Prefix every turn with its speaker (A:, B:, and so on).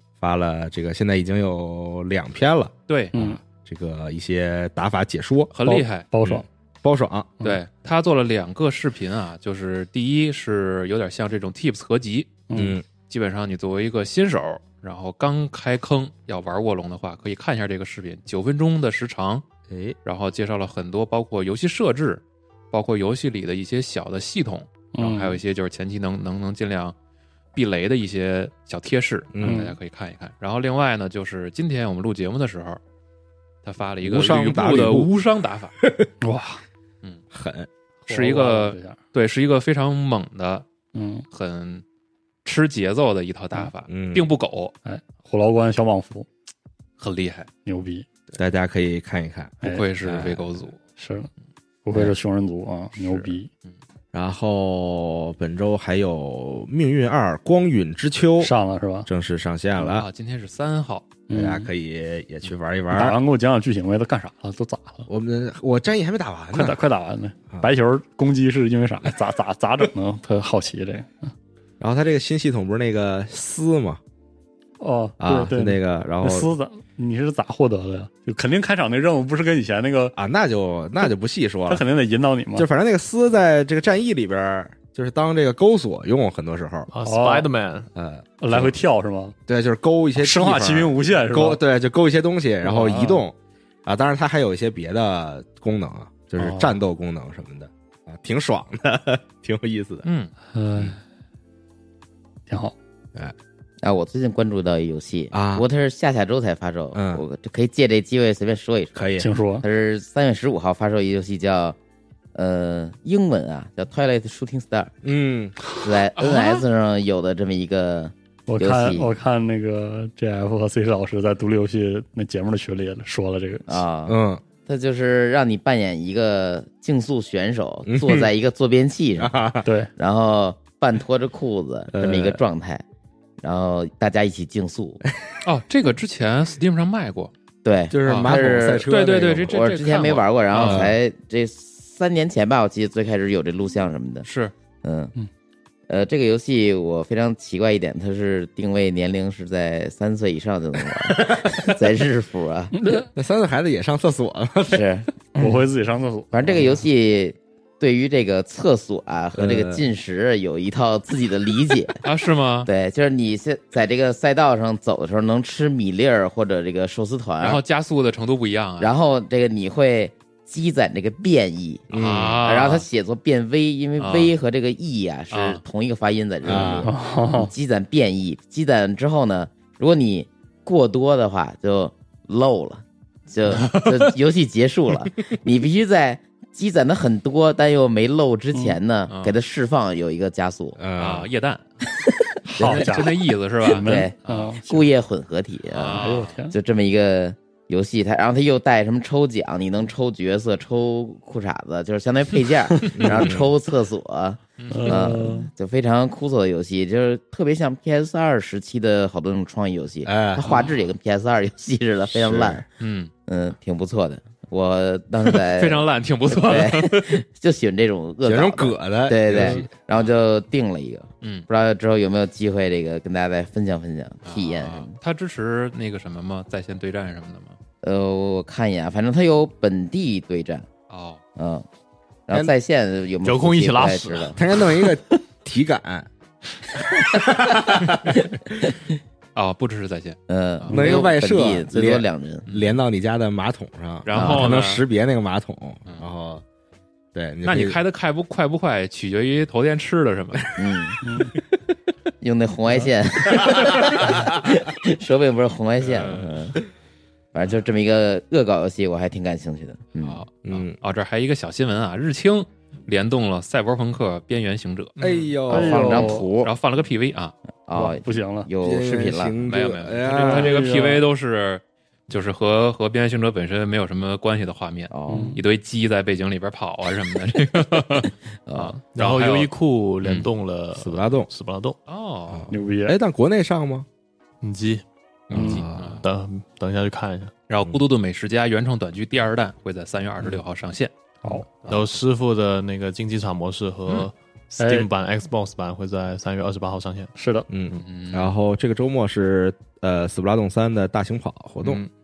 A: 发了这个，现在已经有两篇了，
B: 对，
C: 嗯，
A: 这个一些打法解说，
B: 很厉害。
C: 包爽，
A: 包爽，
C: 嗯
B: 对他做了两个视频啊，就是第一是有点像这种 Tips 合集，
A: 嗯
B: 基本上你作为一个新手，然后刚开坑要玩卧龙的话，可以看一下这个视频，九分钟的时长，
A: 哎，
B: 然后介绍了很多包括游戏设置，包括游戏里的一些小的系统，嗯然后
C: 嗯
B: 还有一些就是前期能能能尽量避雷的一些小贴士，
A: 嗯
B: 大家可以看一看。然后另外呢，就是今天我们录节目的时候，他发了一个
A: 无伤
B: 吕
A: 打
B: 布
A: 吕
B: 的
A: 布
B: 无伤打法，
C: 哇，
B: 嗯，狠，是一个对，是一个非常猛的、
C: 嗯，
B: 很吃节奏的一套打法，
A: 嗯，
B: 并不苟，
C: 虎牢关小莽夫
B: 很厉害，
C: 牛逼，
A: 大家可以看一看。
C: 哎
B: 不愧是
A: 哎
B: 喂狗组。
C: 是的，不愧是熊人族啊，牛逼，
A: 然后本周还有《命运二：光陨之秋》
C: 上了是吧？
A: 正式上线了
B: 啊，，今天是三号，
A: 哦大家
C: 以
A: 可以也去玩一
C: 嗯打
A: 玩。
C: 完给我讲讲剧情呗，都干啥了？都咋 了？
A: 我们我战役还没打完
C: 快打
A: 呢，
C: 快打完呢
A: 啊！
C: 白球攻击是因为啥？咋咋咋整呢？特好奇这个。
A: 然后它这个新系统不是那个丝嘛
C: 哦，
A: 啊，
C: 对
A: 是
C: 对，
A: 那个，然
C: 那
A: 后
C: 狮子，你是咋获得的呀？就肯定开场那任务不是跟以前那个，
A: 啊，那就那就不细说
C: 他
A: 了，
C: 肯定得引导你嘛。
A: 就反正那个丝在这个战役里边儿，就是当这个钩索用，很多时候，
D: 啊，Spiderman，
A: 呃，
C: 来回跳是吗？
A: 对，就是勾一些
C: 生化
A: 地方
C: 奇兵无限是吧嗯
A: 勾？对，就勾一些东西，然后移动啊。当然，它还有一些别的功能，啊，就是
C: 哦
A: 战斗功能什么的啊，挺爽的， 挺有意思的。
B: 嗯，
C: 嗯，挺好。
E: 啊，我最近关注到一游戏
A: 啊
E: 不过它是下下周才发售，
A: 嗯
E: 我就可以借这机会随便说一说。
A: 可以，
C: 请说
E: 它是三月十五号发售一游戏叫，呃，英文啊叫《Twilight Shooting Star》，
A: 嗯，
E: 是在 NS 上有的这么一个，
C: 我
E: 游
C: 看
E: 戏
C: 我看那个 GF 和 C 老师在独立游戏那节目的群里说了这个
E: 啊，
A: 嗯，
E: 它就是让你扮演一个竞速选手，坐在一个坐便器上，
A: 啊
C: 对，
E: 然后半脱着裤子这么一个状态，然后大家一起竞速。
B: 哦，这个之前 Steam 上卖过，
E: 对，
A: 就是
D: 啊
A: 马桶赛车那
B: 对
A: 个嘛，
B: 对对，这这
E: 我
B: 这
E: 之前
B: 看
E: 没
B: 过
E: 玩过，然后
B: 嗯
E: 才这三年前吧，我记得最开始有这录像什么的。
B: 是
E: 嗯
C: 嗯
E: 呃，这个游戏我非常奇怪一点，它是定位年龄是在三岁以上就能玩，在日服啊，
A: 那三岁孩子也上厕所了，
E: 是。
C: 我会自己上厕所。嗯
E: 反正这个游戏对于这个厕所啊和这个
A: 呃
E: 进食有一套自己的理解。
B: 啊，是吗？
E: 对，就是你现在这个赛道上走的时候，能吃米粒儿或者这个寿司团，
B: 然后加速的程度不一样啊，
E: 然后这个你会积攒这个变异，
A: 嗯
B: 啊，
E: 然后它写作变微，因为
B: 啊
E: 微和这个 e 啊是
B: 啊
E: 同一个发音在这里，
A: 啊
E: 你积攒变异，积攒之后呢，如果你过多的话就漏了，就 就游戏结束了，你必须在。积攒的很多，但又没漏之前呢，
B: 嗯啊
E: 给它释放有一个加速，
B: 啊，
A: 啊，
B: 液氮，
C: 好家
B: 就
C: 伙
B: 那，意思是
C: 你
B: 吧？
C: 们
E: 对
C: 啊，
E: 固液混合体
B: 啊
C: 哎呦我天，
E: 就这么一个游戏，它然后它又带什么抽奖，你能抽角色、抽裤衩子，就是相当于配件儿，然后抽厕所，
C: 呃，
E: 就非常枯燥的游戏，就是特别像 PS 二时期的好多那种创意游戏，
A: 哎
E: 它画质也跟 PS 二游戏似的，非常烂，
B: 嗯，
E: 嗯，挺不错的。我当时在
B: 非常烂，挺不错的。
E: 对， 就喜欢这种
A: 有
E: 恶搞的
A: 种葛的，
E: 对对，然后就定了一个，
B: 嗯
E: 不知道之后有没有机会这个跟大家再分享分享体验什嗯么的。
B: 它哦支持那个什么吗？在线对战什么的吗？
E: 呃，我看一眼啊，反正它有本地对战，
B: 哦，
E: 嗯，然后在线有没有
D: 折空一起拉屎
E: 不太知道
A: 他应该弄一个体感，
B: 哦，不支持在线。
E: 嗯，
A: 弄一个外设
E: 本地最多两人，
A: 连到你家的马桶上，
B: 然
A: 后
B: 后
A: 它
B: 呢
A: 能识别那个马桶，
B: 嗯
A: 然后对，就
B: 那
A: 可以
B: 你开的快不快不快，取决于头天吃的什么。
E: 嗯，用那红外线，手柄不是红外线，嗯，反正就这么一个恶搞游戏，我还挺感兴趣的，嗯，
B: 好，
A: 嗯
B: 哦，这儿还有一个小新闻啊，日清联动了《赛博朋克：边缘行者》，
A: 哎呦，
C: 哎
E: 哦嗯放了张
C: 呦
E: 图
B: 然后放了个 PV 啊，
E: 啊，
C: 不行了，
E: 有视频了，
B: 没有没有，
A: 哎
B: 它这它
A: 呀，
B: 这个
C: 哎呀
B: PV 都是就是和和《边缘行者》本身没有什么关系的画面，
E: 哦
C: 嗯
B: 一堆鸡在背景里边跑啊什么的，这 个
E: 啊，
D: 然后
B: 还有
D: 优衣
A: 嗯
D: 库联动了
A: 死不拉动。
D: 斯巴拉洞，
B: 哦，
C: 牛逼！
A: 哎，但国内上吗？
D: 你记，
B: 嗯
E: 哦
A: 啊
D: 等等一下去看一下。
B: 然后《孤独的美食家》原创短剧第二弹会在三月二十六号上线。
C: 好，
D: 然后师傅的那个竞技场模式和 Steam 版、Xbox
A: 哎
D: 版会在三月二十八号上线。
C: 是的，
A: 嗯，
B: 嗯，
A: 然后这个周末是呃《斯普拉洞三》的大型跑活
B: 活
A: 动，
B: 嗯